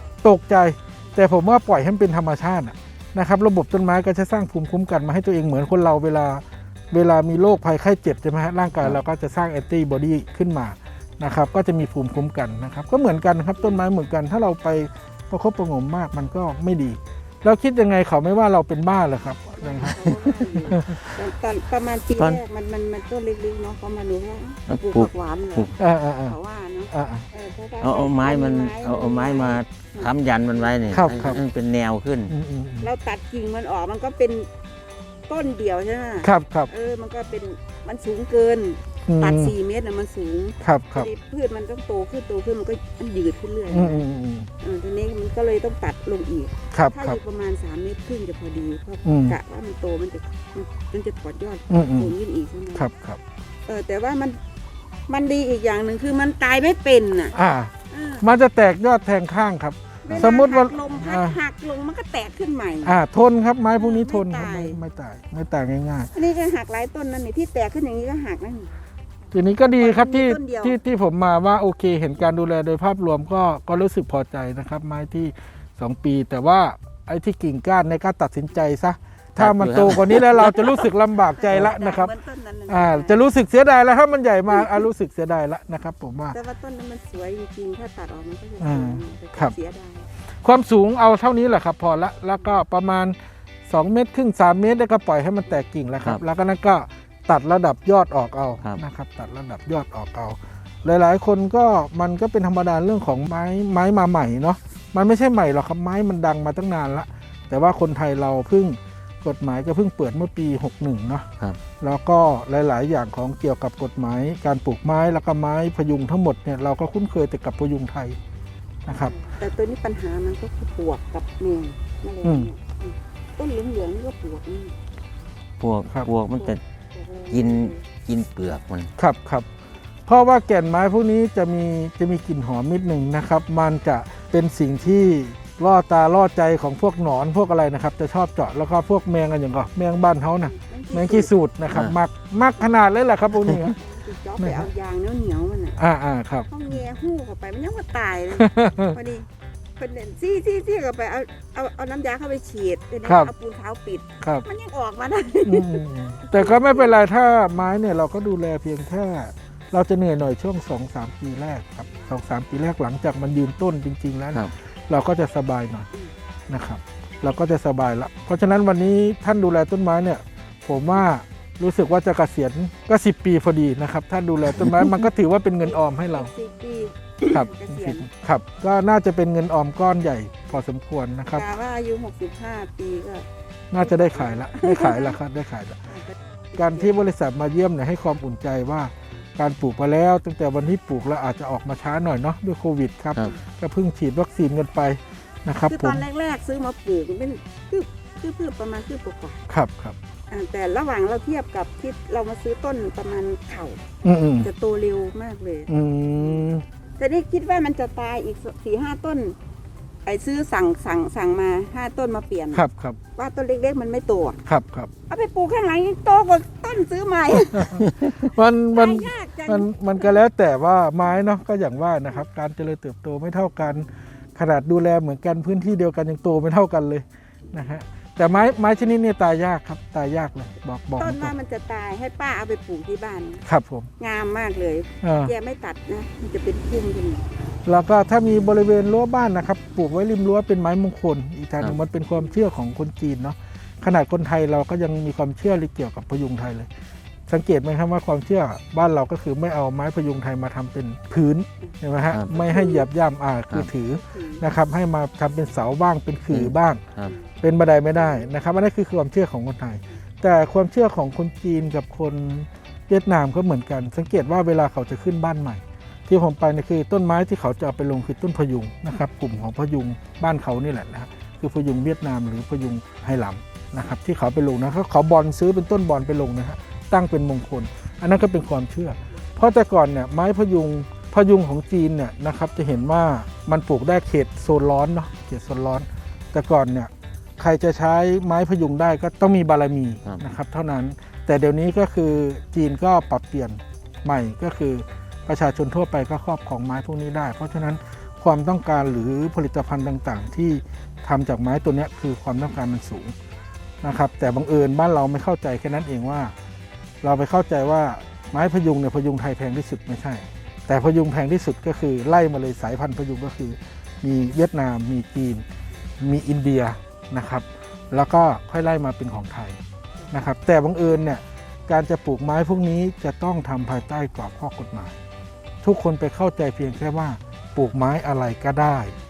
ตกใจ แต่ผมว่าปล่อยให้มันเป็นธรรมชาติอะนะครับ ระบบต้นไม้ก็จะสร้างภูมิคุ้มกันมาให้ตัวเองเหมือนคนเราเวลา เวลามีโรคภัยไข้เจ็บใช่ไหมฮะร่างกายครับเราก็จะสร้างแอนติบอดีขึ้นมานะครับก็จะมีภูมิคุ้มกันนะครับก็เหมือนกันครับต้นไม้เหมือนกัน ถ้าเราไปประคบประหงมมากมันก็ไม่ดี เราคิดยังไงเขาไม่ว่าเราเป็นบ้าเหรอครับยังไงตอนตอนประมาณปีตอน แรกมันมันมันต้นเล็กๆเนาะเขามารู้ว่าแล้วปลูกปลูกผักหวานเหรปลูอก อ่าอ่าอ่าเขาว่าเนาะอ่า เออถ้ถ้เอาเอาไม้มันถ้เอาเอาไม้มาค้ำยันมันไว้เนี่ยครับให้ครับ ให้มันเป็นแนวขึ้น อืมอืมอืม เราตัดกิ่งมันออกมันก็เป็น ต้นเดียวใช่ไหมครับครับ เออมันก็เป็นมันสูงเกินอืมตัดสี่เมตรน่ะมันสูงครับครับพอดีพืชมันต้องโตขึ้นโตขึ้นมันก็มันยืดขึ้นเรื่อยอืมอืมอืมเออทีนี้มันก็เลยต้องตัดลงอีก ครับถ้าคอรับ ยู่ประมาณ3เมตรครึ่งจะพอดีเพราะอืม กะว่ามันโตมันจะมันมันจะถอดยอดอืมอืมสูงขึ้นอีกใช่ไหมครับครับ เออแต่ว่ามันมันดีอีกอย่างหนึ่งคือมันตายไม่เป็นน่ะอ่า เออมันจะแตกยอดแทงข้างครับเวลา สมมุติว่าหักลมพัดอ่า หักลงมันก็แตกขึ้นใหม่ อ่าทนครับไม้พวกนี้ทนครับไม่ไม่ตายไม่ตายไม่ตายง่ายอันนี้ก็หักหลายต้นนั่นนี่ที่แตกขึ้นอย่างนี้ก็หักนั่นนี่ๆทีนี้ก็ดีครับที่มีต้นเดียว ที่ที่ผมมาว่าโอเค เห็นการดูแลโดยภาพรวมก็ก็รู้สึกพอใจนะครับ ไม้ที่ 2 ปี แต่ว่าไอ้ที่กิ่งก้านในการตัดสินใจซะ ถ้ามันโตกว่านี้แล้วเราจะรู้สึกลำบากใจละนะครับ เหมือต้นนั้นน่อ่าจะรู้สึกเสียดายแล้วถ้ามันใหญ่มาอ่ารู้สึกเสียดายละนะครับผมว่า แต่ว่าต้นนั้นมันสวยจริงๆถ้าตัดออกมันก็จะสอ่าวยแต่ครับ เสียดายความสูงเอาเท่านี้แหละครับ พอละแล้วก็ประมาณ 2 เมตรครึ่ง3เมตรแล้วก็ปล่อยให้มันแตกกิ่งแล้วครับ ครับแล้วก็นั้นก็ตัดระดับยอดออกเอาครับ นะครับ ตัดระดับยอดออกเอา หลายๆ คนก็มันก็เป็นธรรมดาเรื่องของไม้ไม้มาใหม่เนาะมันไม่ใช่ใหม่หรอกครับไม้มันดังมาตั้งนานละแต่ว่าคนไทยเราเพิ่ง กฎหมายก็เพิ่งเปิดเมื่อปี 61เนาะครับแล้วก็หลาย ๆ อย่างของเกี่ยวกับกฎหมายการปลูกไม้แล้วก็ไม้พยุงทั้งหมดเนี่ยเราก็คุ้นเคยแต่กับพยุงไทยนะครับแต่ตัวนี้ปัญหามันก็คือปวกกับแมงนั่นเองอืมอืมต้นเหลืองๆนี่ก็ปวกนี่พวกครับพวกมันจะปวกแรงกินกินเปลือกมันครับครับเพราะว่าแก่นไม้พวกนี้จะมีจะมีกลิ่นหอมนิดหนึ่งนะครับ มันจะเป็นสิ่งที่ ล่อตาล่อใจของพวกหนอนพวกอะไรนะครับ จะชอบเจาะแล้วก็พวกแมงอะไรอย่างก็แมงบ้านเขานะแมงขี้สูตรนะครับมักมักขนาดเลยแหละครับพวกนี้คือจ๊อบไปเอายางเหนียวเหนียวๆมันอะอ่าอ่าครับเขาแง่หู้เข้าไปมันยังมาตายเลยพอดีคนเด่นซี่ซี่ซี่เข้าไปเอาเอาเอาน้ำยาเข้าไปฉีดเป็นครับเอาปูนขาวปิดครับมันยังออกมาได้อืมแต่ก็ไม่เป็นไรถ้าไม้เนี่ยเราก็ดูแลเพียงแค่เราจะเหนื่อยหน่อยช่วง2อสปีแรกครับสองสามปีแรกหลังจากมันยืนต้นจริง ๆ แล้วค เนี่ยรับเราก็จะสบายหน่อยนะครับ เราก็จะสบายละเพราะฉะนั้นวันนี้ท่านดูแลต้นไม้เนี่ย ผมว่ารู้สึกว่าจะเกษียณก็สิปีพอดีนะครับท่านดูแลต้นไม้มันก็ถือว่าเป็นเงินออมให้เราสี่ปีครับเกษียณครับ ก็น่าจะเป็นเงินออมก้อนใหญ่พอสมควรนะครับกาว่าอายุ 65 ปีก็ น่าจะได้ขายละได้ขายละครับได้ขายละการที่บริษัทมาเยี่ยมเนี่ยให้ความอุ่นใจว่า การปลูกมาแล้ว ตั้งแต่วันที่ปลูกแล้วอาจจะออกมาช้าหน่อยเนาะด้วยโควิดครับครับ ก็เพิ่งฉีดวัคซีนกันไปนะครับคือผตอมนแรก ๆ ซื้อมาปลูกเป็นคือคือพืชประมาณคือปกว่าครับครับอ่าแต่ระหว่างเราเทียบกับที่เรามาซื้อต้นประมาณเข่าอืมอืมจะโตเร็วมากเลย อืมแต่นี่คิดว่ามันจะตายอีกสี่ห้าต้น ไอ้ซื้อสั่งสั่งสั่งมาห้าต้นมาเปลี่ยนครับครับว่าต้นเล็กๆมันไม่โตอะครับครับ เอาไปปลูกข้างหลังยังโตกว่าต้นซื้อใหม่ มันมันตายยากจัง มันมันก็แล้วแต่ว่าไม้เนาะก็อย่างว่านะครับ การเจริญเติบโตไม่เท่ากัน ขนาดดูแลเหมือนกันพื้นที่เดียวกันยังโตไม่เท่ากันเลยนะฮะ แต่ไม้ไม้ชนิดนี้ตายยากครับตายยากเลยบอกบอกต้นตรว่างมันจะตายให้ป้าเอาไปปลูกที่บ้าน ครับผม งามมากเลยเออแกไม่ตัดนะ มันจะเป็นพุ่มขึ้นมาแล้วก็ถ้ามีบริเวณรั้วบ้านนะครับปลูกไว้ริมรั้วเป็นไม้มงคล อีกทางหนึ่งครับมันเป็นความเชื่อของคนจีนเนาะขนาดคนไทยเราก็ยังมีความเชื่อเกี่ยวกับพยุงไทยเลย สังเกตไหมครับว่าความเชื่อบ้านเราก็คือไม่เอาไม้พยุงไทยมาทำเป็นพื้นใช่ไหมฮะครับไม่ให้เหยียบย่ำอ่าคือถือถือนะครับให้มาทำเป็นเสาบ้างเป็นขื่อบ้าง ครับ เป็นบันไดไม่ได้นะครับอันนั้คือความเชื่อของคนไทย แต่ความเชื่อของคนจีนกับคนเวียดนามก็เหมือนกัน สังเกตว่าเวลาเขาจะขึ้นบ้านใหม่ ที่ผมไปเนี่ยคือต้นไม้ที่เขาจะเอาไปลงคือต้นพยุงนะครับ กลุ่มของพยุงบ้านเขานี่แหละนะครับคือพยุงเวียดนามหรือพยุงไหหลำนะครับ ที่เขาไปลงนะเขาเขาบอลซื้อเป็นต้นบอลไปลงนะฮะตั้งเป็นมงคล อันนั้นก็เป็นความเชื่อ เพราะแต่ก่อนเนี่ยไม้พยุงพยุงของจีนเนี่ยนะครับจะเห็นว่ามันปลูกได้เขตโซนร้อนเนาะเขตโซนร้อน แต่ก่อนเนี่ย ใครจะใช้ไม้พยุงได้ก็ต้องมีบารมีครับนะครับเท่านั้นแต่เดี๋ยวนี้ก็คือจีนก็ปรับเปลี่ยนใหม่ก็คือประชาชนทั่วไปก็ครอบของไม้พวกนี้ได้ เพราะฉะนั้นความต้องการหรือผลิตภัณฑ์ต่างๆ ที่ทำจากไม้ตัวเนี้ยคือความต้องการมันสูงนะครับแต่บังเอิญบ้านเราไม่เข้าใจแค่นั้นเองว่า เราไปเข้าใจว่าไม้พยุงเนี่ยพยุงไทยแพงที่สุดไม่ใช่ แต่พยุงแพงที่สุดก็คือไล่มาเลยสายพันธุ์พยุงก็คือ มีเวียดนาม มีจีน มีอินเดีย นะครับ แล้วก็ค่อยไล่มาเป็นของไทยนะครับ แต่บังเอิญเนี่ยการจะปลูกไม้พวกนี้จะต้องทำภายใต้กรอบข้อกฎหมาย ทุกคนไปเข้าใจเพียงแค่ว่าปลูกไม้อะไรก็ได้